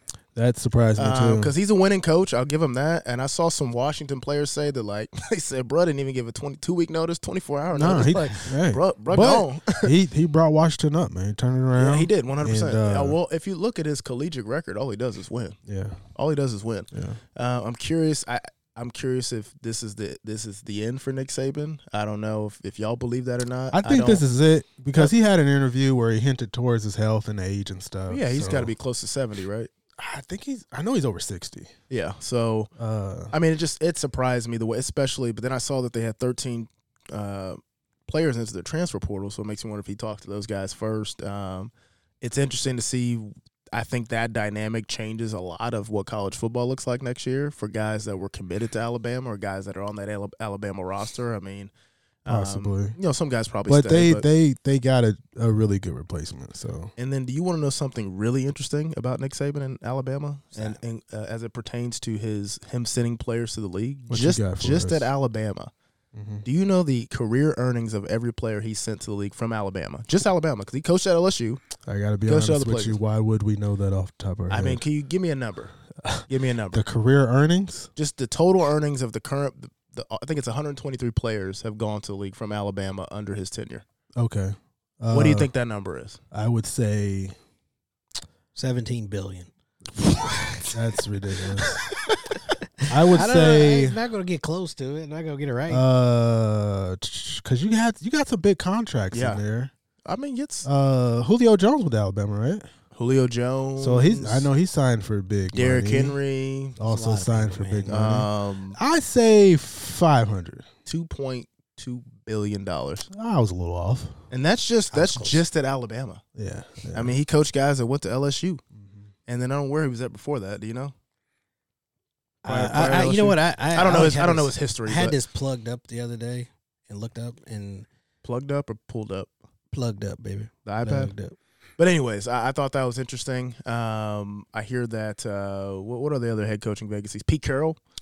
that surprised me too. because he's a winning coach. I'll give him that. And I saw some Washington players say that, like, they said, bro, didn't even give a 22 week notice, 24 hour no, notice. he, like, hey, bro, bro, gone. but he he brought Washington up, man. He turned it around. Yeah, he did 100%. And, uh, Uh, well, if you look at his collegiate record, all he does is win. Yeah, All he does is win. Uh, I'm curious. I I'm curious if this is the this is the end for Nick Saban. I don't know if, if y'all believe that or not. I think this don't- is it because he had an interview where he hinted towards his health and age and stuff. Yeah, he's so- got to be close to seventy, right? I think he's. I know he's over sixty. Yeah. So Uh, I mean, it just it surprised me the way, especially. But then I saw that they had thirteen uh, players into the transfer portal, so it makes me wonder if he talked to those guys first. Um, it's interesting to see. I think that dynamic changes a lot of what college football looks like next year for guys that were committed to Alabama or guys that are on that Ala- Alabama roster. I mean, um, Possibly. you know, some guys probably. but stay, they but- they they got a, a really good replacement. So And then, do you want to know something really interesting about Nick Saban in Alabama, and, and uh, as it pertains to his him sending players to the league? What you just got for just us? at Alabama, Mhm. Do you know the career earnings of every player he sent to the league from Alabama? Just Alabama, because he coached at LSU. I gotta be Go honest show with the you. players. Why would we know that off the top of our I head? mean, can you give me a number? Give me a number. the career earnings. Just the total earnings of the current. The, I think it's 123 players have gone to the league from Alabama under his tenure. Okay. what do you Uh, think that number is? I would say Seventeen billion. that's ridiculous. I would I don't know, say it's not gonna get close to it. Not gonna get it right. uh, because you had you got some big contracts Yeah. in there. I mean, it's Uh, Julio Jones with Alabama, right? Julio Jones. So he's I know he signed for big. Derrick money. Henry. also That's a lot of signed for people, Uh, big money. Um, I say five hundred. two point two billion dollars, I was a little off. and that's just that's Oh. close. just at Alabama. Yeah. I mean, he coached guys that went to LSU, Mm-hmm. and then I don't know where he was at before that. Do you know? I, Prior- I- prior I- you know LSU. what? I I, I don't know his. always had I don't know this- his history. I had but this plugged up the other day and looked up and plugged up or pulled up plugged up, baby. the iPad. Plugged up. But anyways, I, I thought that was interesting. Um, I hear that. Uh, what, what are the other head coaching vacancies? Pete Carroll.